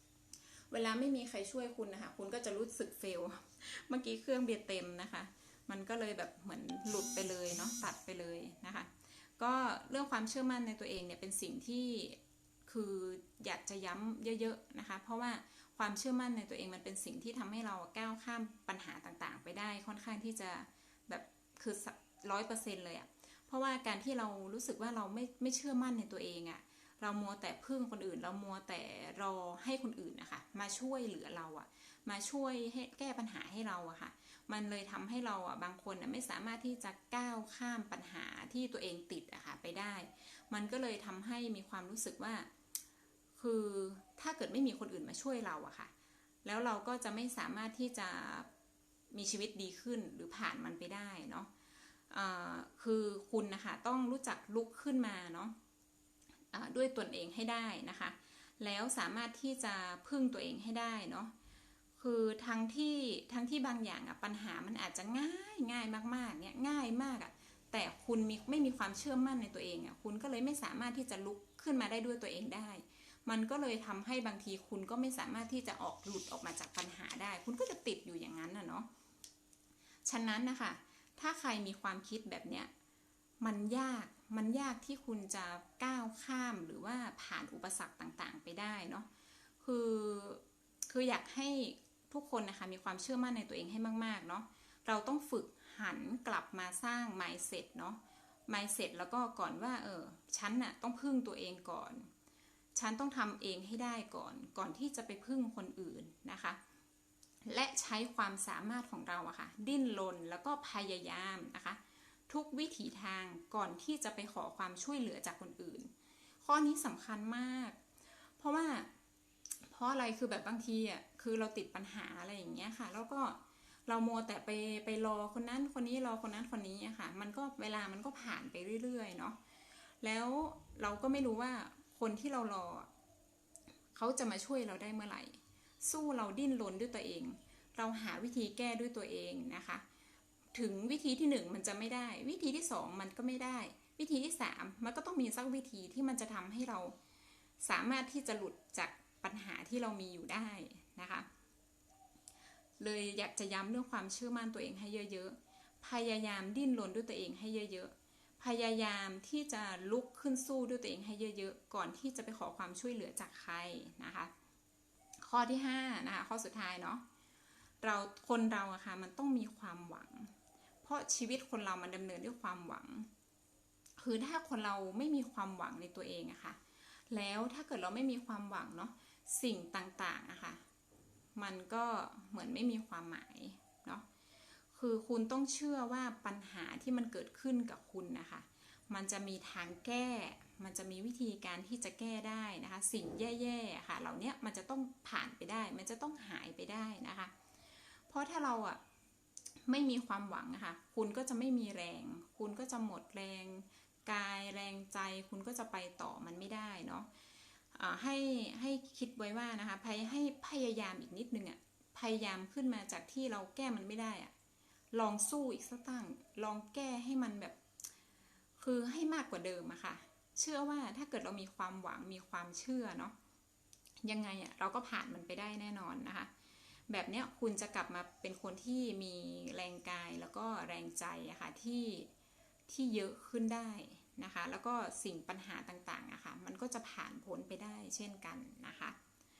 เวลาไม่มีใครช่วยคุณนะคะ คุณก็จะรู้สึกเฟล เมื่อกี้เครื่องเบียร์เต็มนะคะ มันก็เลยแบบเหมือนหลุดไปเลยเนาะตัดไปเลยนะคะ ก็เรื่องความเชื่อมั่นในตัวเองเนี่ยเป็นสิ่งที่คืออยากจะย้ำเยอะ ๆนะคะ เพราะว่า ความเชื่อมั่นในตัวเองมันเป็นสิ่งที่ทำให้เราก้าวข้ามปัญหาต่างๆ ไปได้ค่อนข้างที่จะแบบคือร้อยเปอร์เซ็นเลยอะ่ะเพราะว่าการที่เรารู้สึกว่าเราไม่ไม่เชื่อมั่นในตัวเองอะ่ะเรามัวแต่พึ่งคนอื่น เรามัวแต่รอให้คนอื่นนะคะมาช่วยเหลือเราอะ่ะมาช่วยให้แก้ปัญหาให้เราอะค่ะ มันเลยทำให้เราอะบางคนอะไม่สามารถที่จะก้าวข้ามปัญหาที่ตัวเองติดอะค่ะไปได้ มันก็เลยทำให้มีความรู้สึกว่า คือถ้าเกิดไม่มีคนอื่นมาช่วยเราอะค่ะ แล้วเราก็จะไม่สามารถที่จะมีชีวิตดีขึ้นหรือผ่านมันไปได้เนาะคือคุณนะคะต้องรู้จักลุกขึ้นมาเนาะะด้วยตนเองให้ได้นะคะ แล้วสามารถที่จะพึ่งตัวเองให้ได้เนาะคือทั้งที่ทั้งที่บางอย่างอะปัญหามันอาจจะง่ายง่ายมากๆเนี่ยง่ายมากอะแต่คุณมีไม่มีความเชื่อมั่นในตัวเองอะคุณก็เลยไม่สามารถที่จะลุกขึ้นมาได้ด้วยตัวเองได้ มันก็เลยทำให้บางทีคุณก็ไม่สามารถที่จะออกหลุดออกมาจากปัญหาได้ คุณก็จะติดอยู่อย่างนั้นนะเนาะฉะนั้นนะคะถ้าใครมีความคิดแบบเนี้ยมันยากมันยากที่คุณจะก้าวข้ามหรือว่าผ่านอุปสรรคต่างๆ ไปได้เนาะคือคืออยากให้ทุกคนนะคะมีความเชื่อมั่นในตัวเองให้มากๆเนาะเราต้องฝึกหันกลับมาสร้าง mindset เนาะ mindset แล้วก็ก่อนว่าเออฉันน่ะต้องพึ่งตัวเองก่อน ฉันต้องทำเองให้ได้ก่อน ก่อนที่จะไปพึ่งคนอื่นนะคะ และใช้ความสามารถของเราอะค่ะ ดิ้นรนแล้วก็พยายามนะคะ ทุกวิถีทางก่อนที่จะไปขอความช่วยเหลือจากคนอื่น ข้อนี้สำคัญมาก เพราะว่าเพราะอะไรคือแบบบางทีอะคือเราติดปัญหาอะไรอย่างเงี้ยค่ะ แล้วก็เราโมวแต่ไปไปรอคนนั้นคนนี้รอคนนั้นคนนี้อะค่ะ มันก็เวลามันก็ผ่านไปเรื่อยๆเนาะแล้วเราก็ไม่รู้ว่า คนที่เรารอ เขาจะมาช่วยเราได้เมื่อไหร่ สู้เราดิ้นรนด้วยตัวเอง เราหาวิธีแก้ด้วยตัวเองนะคะ ถึงวิธีที่หนึ่งมันจะไม่ได้ วิธีที่สองมันก็ไม่ได้ วิธีที่สามมันก็ต้องมีสักวิธีที่มันจะทำให้เราสามารถที่จะหลุดจากปัญหาที่เรามีอยู่ได้นะคะ เลยอยากจะย้ำเรื่องความเชื่อมั่นตัวเองให้เยอะ ๆ พยายามดิ้นรนด้วยตัวเองให้เยอะ ๆ พยายามที่จะลุกขึ้นสู้ด้วยตัวเองให้เยอะๆ ก่อนที่จะไปขอความช่วยเหลือจากใครนะคะ ข้อที่5นะคะข้อสุดท้ายเนาะเราคนเราอะค่ะมันต้องมีความหวัง เพราะชีวิตคนเรามันดำเนินด้วยความหวัง คือถ้าคนเราไม่มีความหวังในตัวเองอะค่ะ แล้วถ้าเกิดเราไม่มีความหวังเนาะสิ่งต่างๆอะค่ะ มันก็เหมือนไม่มีความหมาย คือคุณต้องเชื่อว่าปัญหาที่มันเกิดขึ้นกับคุณนะคะ มันจะมีทางแก้ มันจะมีวิธีการที่จะแก้ได้นะคะ สิ่งแย่ๆค่ะ เหล่านี้มันจะต้องผ่านไปได้ มันจะต้องหายไปได้นะคะ เพราะถ้าเราอะไม่มีความหวังอะคะคุณก็จะไม่มีแรง คุณก็จะหมดแรง กายแรงใจ คุณก็จะไปต่อมันไม่ได้เนาะให้ให้คิดไว้ว่านะคะพยให้พยายามอีกนิดนึงอะ่ะพยายามขึ้นมาจากที่เราแก้มันไม่ได้อะ่ะ ลองสู้อีกสักตั้ง ลองแก้ให้มันแบบ คือให้มากกว่าเดิมอะค่ะ เชื่อว่าถ้าเกิดเรามีความหวังมีความเชื่อเนาะยังไงอะ่ะเราก็ผ่านมันไปได้แน่นอนนะคะ แบบเนี้ยคุณจะกลับมาเป็นคนที่มีแรงกายแล้วก็แรงใจอะค่ะที่ที่เยอะขึ้นได้นะคะ แล้วก็สิ่งปัญหาต่างๆอะค่ะ มันก็จะผ่านพ้นไปได้เช่นกันนะคะ